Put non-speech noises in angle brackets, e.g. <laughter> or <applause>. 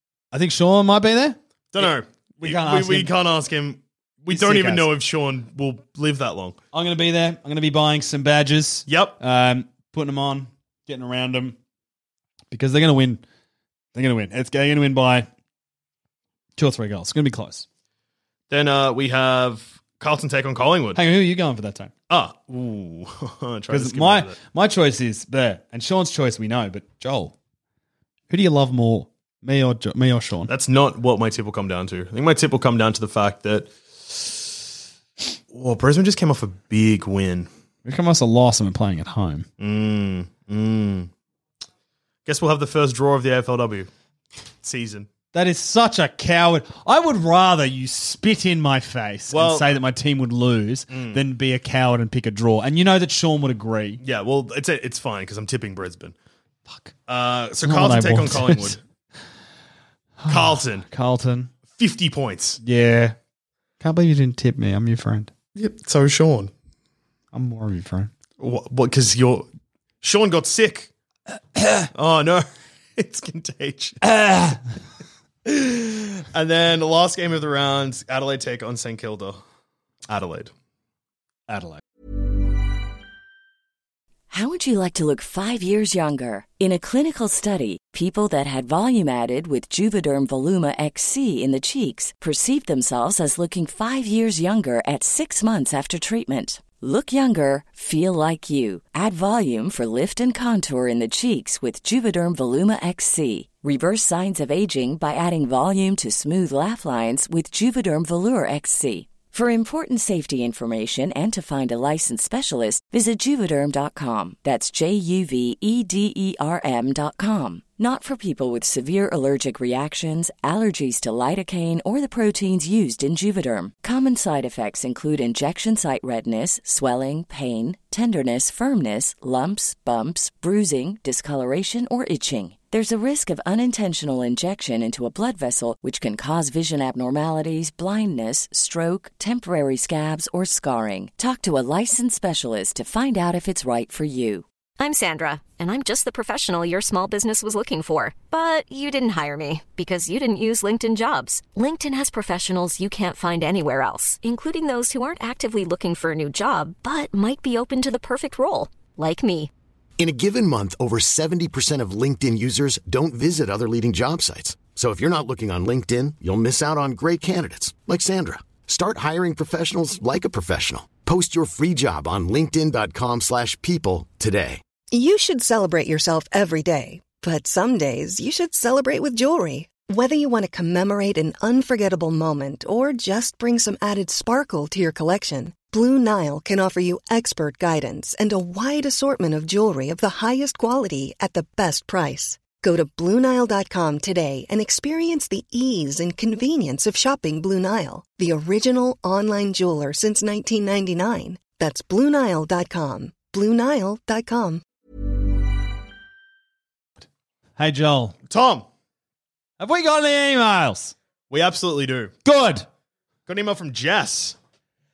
I think Sean might be there. Don't know. we can't ask we, him. can't ask him. We He's don't sick even ass. know if Sean will live that long. I'm going to be there. I'm going to be buying some badges. Yep. Um, putting them on, getting around them, because they're going to win. They're going to win. It's going to win by two or three goals. It's going to be close. Then uh, we have Carlton take on Collingwood. Hang on, who are you going for that time? Ah, ooh. <laughs> Try to Because skip my over that. my choice is there, and Sean's choice we know. But Joel, who do you love more, me or jo- me or Sean? That's not what my tip will come down to. I think my tip will come down to the fact that well, Brisbane just came off a big win. We come us a loss, and we're playing at home. Mm, mm. Guess we'll have the first draw of the AFLW season. That is such a coward. I would rather you spit in my face Well- and say that my team would lose than be a coward and pick a draw. And you know that Sean would agree. Yeah, well, it's it's fine because I'm tipping Brisbane. Fuck. Uh, so not what I Carlton take on wanted. <laughs> Collingwood. Carlton, Carlton. 50 points. Yeah. Can't believe you didn't tip me. I'm your friend. Yep, so Sean. I'm more of your friend. What? Because you're. Sean got sick. oh, no. <laughs> It's contagious. and then the last game of the round Adelaide take on St Kilda. Adelaide. Adelaide. How would you like to look five years younger? In a clinical study, people that had volume added with Juvederm Voluma XC in the cheeks perceived themselves as looking five years younger at six months after treatment. Look younger, feel like you. Add volume for lift and contour in the cheeks with Juvederm Voluma XC. Reverse signs of aging by adding volume to smooth laugh lines with Juvederm Volure XC. For important safety information and to find a licensed specialist, visit juvederm.com. That's J U V E D E R M.com. Not for people with severe allergic reactions, allergies to lidocaine, or the proteins used in Juvederm. Common side effects include injection site redness, swelling, pain, tenderness, firmness, lumps, bumps, bruising, discoloration, or itching. There's a risk of unintentional injection into a blood vessel, which can cause vision abnormalities, blindness, stroke, temporary scabs, or scarring. Talk to a licensed specialist to find out if it's right for you. I'm Sandra, and I'm just the professional your small business was looking for. But you didn't hire me because you didn't use LinkedIn jobs. LinkedIn has professionals you can't find anywhere else, including those who aren't actively looking for a new job but might be open to the perfect role, like me. In a given month, over 70% of LinkedIn users don't visit other leading job sites. So if you're not looking on LinkedIn, you'll miss out on great candidates like Sandra. Start hiring professionals like a professional. Post your free job on linkedin.com/people slash people today. You should celebrate yourself every day, but some days you should celebrate with jewelry. Whether you want to commemorate an unforgettable moment or just bring some added sparkle to your collection, Blue Nile can offer you expert guidance and a wide assortment of jewelry of the highest quality at the best price. Go to BlueNile.com today and experience the ease and convenience of shopping Blue Nile, the original online jeweler since 1999. That's BlueNile.com. BlueNile.com. Hey, Joel. Tom, Have we got any emails? we absolutely do. Good. Got an email from Jess.